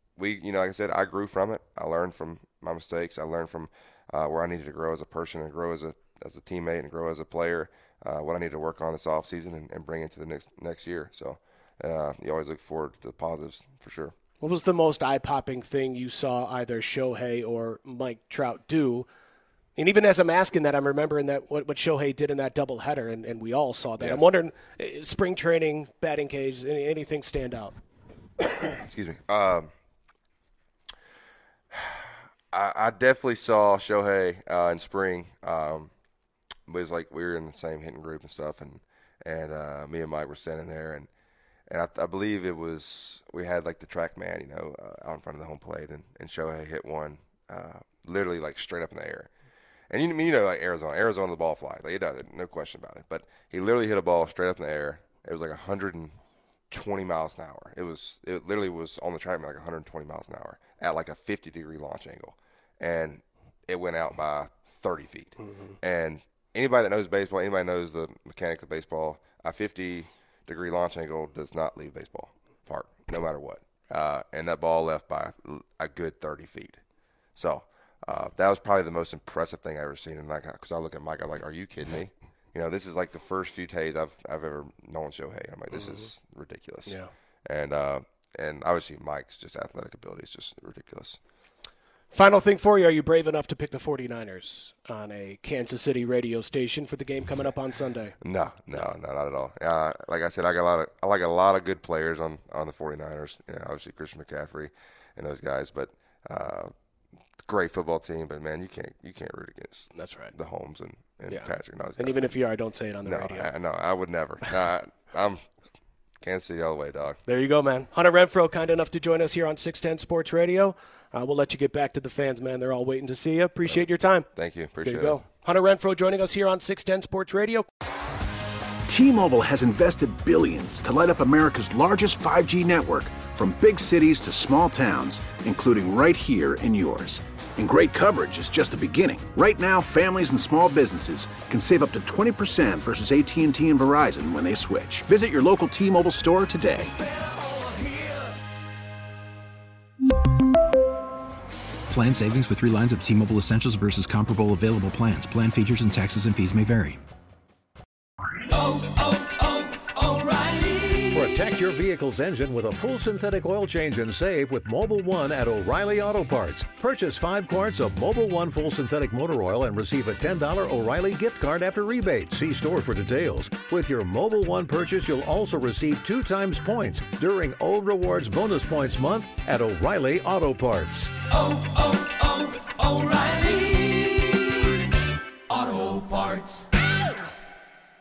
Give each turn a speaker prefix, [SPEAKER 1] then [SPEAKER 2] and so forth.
[SPEAKER 1] we, you know, like I said, I grew from it. I learned from my mistakes. I learned from uh, where I needed to grow as a person and grow as a as a teammate and grow as a player. Uh, what I need to work on this off season and, and bring into the next next year. So uh, you always look forward to the positives for sure.
[SPEAKER 2] What was the most eye popping thing you saw either Shohei or Mike Trout do? And even as I'm asking that, I'm remembering that what, what Shohei did in that doubleheader, and, and we all saw that. I'm wondering, eh, spring training, batting cage, any, anything stand out?
[SPEAKER 1] excuse me. Um, I, I definitely saw Shohei uh, in spring. Um, it was like we were in the same hitting group and stuff, and and uh, me and Mike were standing there, and and I, I believe it was we had like the TrackMan, you know, uh, out in front of the home plate, and and Shohei hit one uh, literally like straight up in the air. And you, you know, like Arizona, Arizona, the ball flies. Like it does no question about it. But he literally hit a ball straight up in the air. It was like 120 miles an hour. It was, it literally was on the track like 120 miles an hour at like a 50 degree launch angle, and it went out by 30 feet. And anybody that knows baseball, anybody knows the mechanics of baseball, a 50 degree launch angle does not leave baseball park, no matter what. Uh, and that ball left by a good 30 feet. So uh, that was probably the most impressive thing I ever seen. And like, because I look at Mike, I'm like, "Are you kidding me?" You know, this is like the first few days I've I've ever known Shohei. I'm like, this is ridiculous.
[SPEAKER 2] Yeah.
[SPEAKER 1] And uh, and obviously Mike's just athletic ability is just ridiculous.
[SPEAKER 2] Final thing for you: Are you brave enough to pick the 49ers on a Kansas City radio station for the game coming up on Sunday?
[SPEAKER 1] No, no, no, not at all. Uh, like I said, I got a lot of I like a lot of good players on on the 49ers. You know, obviously Christian McCaffrey and those guys, but uh, great football team. But man, you can't you can't root against
[SPEAKER 2] That's right.
[SPEAKER 1] the Holmes and, and
[SPEAKER 2] Yeah.
[SPEAKER 1] Patrick. And,
[SPEAKER 2] And even if you are, I don't say it on the
[SPEAKER 1] no,
[SPEAKER 2] radio.
[SPEAKER 1] I, no, I would never. Nah, I'm Kansas City all the way, dog.
[SPEAKER 2] There you go, man. Hunter Renfroe, kind enough to join us here on 610 Sports Radio. Uh, we'll let you get back to the fans, man. They're all waiting to see you. Appreciate your time.
[SPEAKER 1] Thank you. Appreciate
[SPEAKER 2] There you go. Hunter Renfroe joining us here on 610 Sports Radio.
[SPEAKER 3] T-Mobile has invested billions to light up America's largest 5G network from big cities to small towns, including right here in yours. And great coverage is just the beginning. Right now, families and small businesses can save up to 20% versus AT&T and Verizon when they switch. Visit your local T-Mobile store today.
[SPEAKER 4] Plan savings with three lines of T Mobile Essentials versus comparable available plans. Plan features and taxes and fees may vary.
[SPEAKER 5] Protect your vehicle's engine with a full synthetic oil change and save with Mobil 1 at O'Reilly Auto Parts. Purchase five quarts of Mobil 1 full synthetic motor oil and receive a $10 O'Reilly gift card after rebate. See store for details. With your Mobil 1 purchase, you'll also receive two times points during O Rewards Bonus Points Month at O'Reilly Auto Parts. Oh, oh, oh, O'Reilly Auto Parts.